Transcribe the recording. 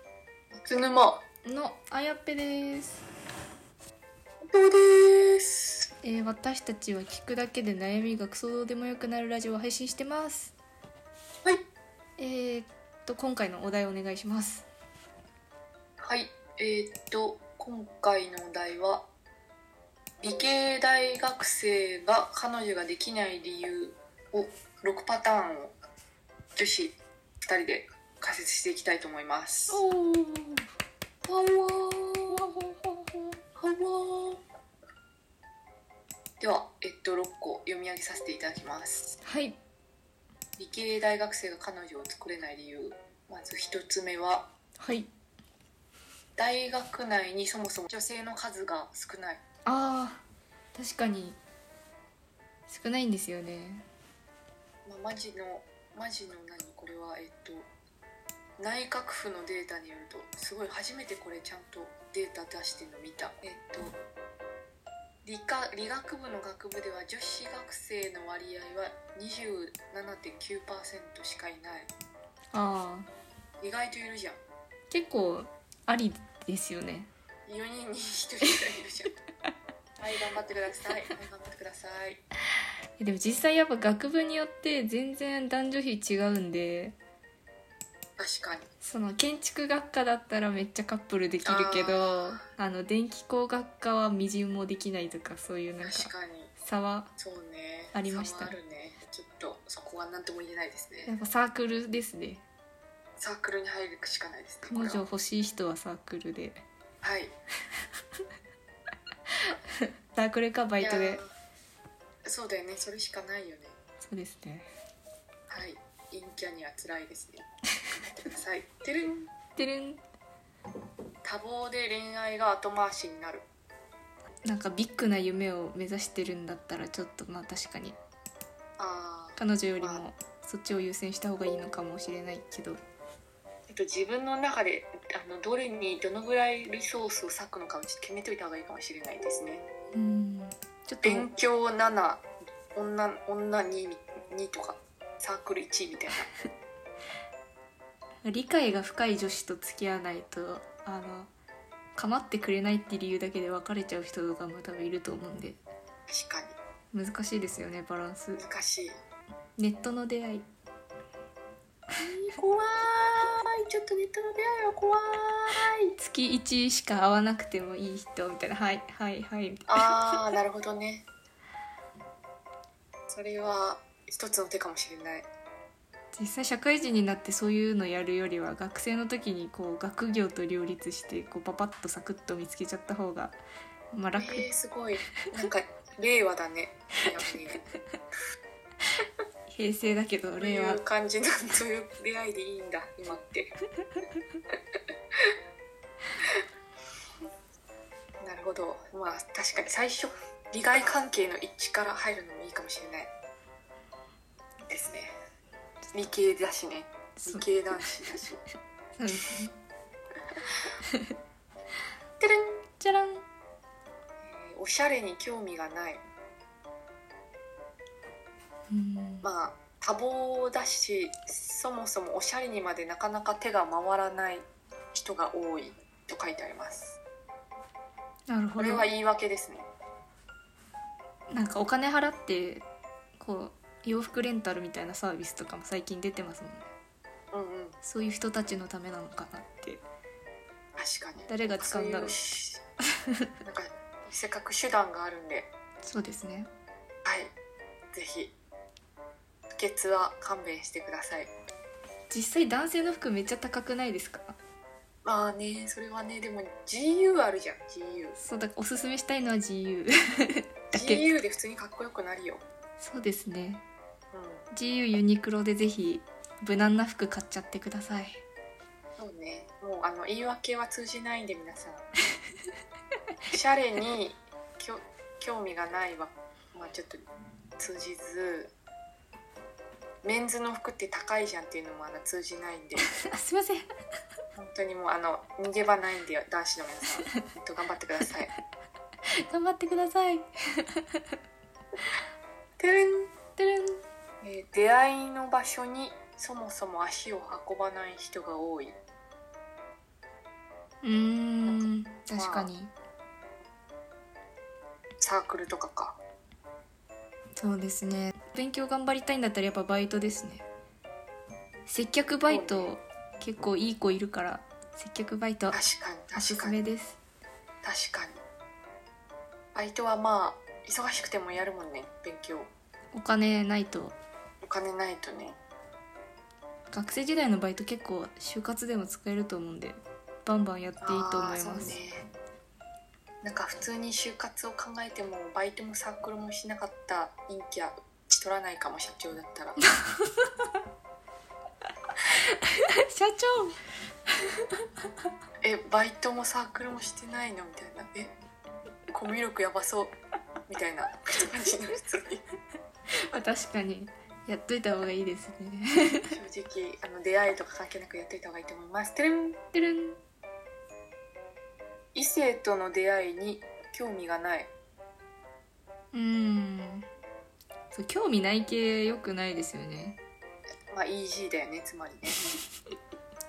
つぬま。のあやっぺです、どうです。えー私たちは聞くだけで悩みがクソどうでもよくなるラジオを配信してますはい。えー、っと今回のお題お願いしますはい。えーっと、今回のお題は、理系大学生が彼女ができない理由を、6パターンを女子2人で解説していきたいと思います。おおはわーはわーでは、えっと、6個読み上げさせていただきます。はい理系大学生が彼女を作れない理由。まず1つ目は、はい大学内にそもそも女性の数が少ないあー確かに少ないんですよねまあ、マジのマジの何これはえっと内閣府のデータによるとすごい初めてこれちゃんとデータ出してるの見たえっと理科理学部の学部では女子学生の割合は27.9%しかいないああ意外といるじゃん結構ありですよね4人に1人ぐらいい るじゃんはい頑張ってくださいはい頑張ってくださいえでも実際やっぱ学部によって全然男女比違うんで確かにその建築学科だったらめっちゃカップルできるけどああの電気工学科はみじんもできないとかそういうなんか確かに差はそうね。ありました差はあるね。ちょっとそこは何とも言えないですやね。っぱサークルですねサークルに入るしかないですね。彼女こ欲しい人はサークルでれははい。サークルかバイトいやでー。そうだよね。それしかないよね。そうですねはい。陰キャには辛いです ね。頑張ってください。てるん。てるん多忙で恋愛が後回しになる。なんかビッグな夢を目指してるんだったらちょっとまあ確かにああ。彼女よりもそっちを優先した方がいいのかもしれないけどえっと自分の中であのどれにどのぐらいリソースを割くのかをちょっと決めといた方がいいかもしれないですね。うんちょっと勉強7、女女2み2とかサークル1みたいな。理解が深い女子と付き合わないとあの構ってくれないって理由だけで別れちゃう人とかも多分いると思うんで確かに。難しいですよねバランス難しいネットの出会い怖いちょっとネットの出会いは怖い月1しか会わなくてもいい人みたいなはいはいはいみたいなあーなるほどねそれは一つの手かもしれない実際社会人になってそういうのやるよりは学生の時にこう学業と両立してこうパパッとサクッと見つけちゃった方が、まあ、楽えー、すごいなんか令和だね平成だけど令 令和和いう感じのそういう出会いでいいんだ今って なるほどまあ確かに最初利害関係の一致から入るのもいいかもしれないですね理系だしねそ理う系 男子だしそうですね てるんじゃらんえーおしゃれに興味がないうんまあ多忙だしそもそもおしゃれにまでなかなか手が回らない人が多いと書いてありますなるこほどれは言い訳ですねなんかお金払ってこう洋服レンタルみたいなサービスとかも最近出てますもんねうんうんそういう人たちのためなのかなって確かに誰が使うんだろうそういう なんかせっかく手段があるんでそうですねはいぜひ不潔は勘弁してください実際男性の服めっちゃ高くないですかまあねそれはねでも GU あるじゃん GU そうだおすすめしたいのは GU だけ GU で普通にかっこよくなるよ そうですねうん GU ユニクロでぜひ無難な服買っちゃってください そうね、もうあの言い訳は通じないんで皆さん。 おしゃれにきょ興味がないは、まあ、ちょっと通じずメンズの服って高いじゃんっていうのもあの通じないんであすいません本当にもうあの逃げ場ないんで男子の皆さん、本当頑張ってください。頑張ってくださいてれんてるんえー出会いの場所にそもそも足を運ばない人が多いうん確かにサークルとかかそうですね勉強頑張りたいんだったらやっぱバイトですね接客バイそうト結構いい子いるから接客バイト確かにおす確すかにめです確かにバイトはまあ忙しくてもやるもんね勉強お金ないとお金ないとね学生時代のバイト結構就活でも使えると思うんでバンバンやっていいと思いますあーそうねなんか普通に就活を考えてもバイトもサークルもしなかった陰キャうち取らないかも社長 だったら 社長えバイトもサークルもしてないのみたいなえコミュ力やばそうみたいな感じの普通にまあ確かにやっといた方がいいですね 正直あの出会いとか関係なくやっていた方がいいと思いますてれんてるん異性との出会いに興味がないうんそう興味ない系良くないですよねまあ EG だよねつまりね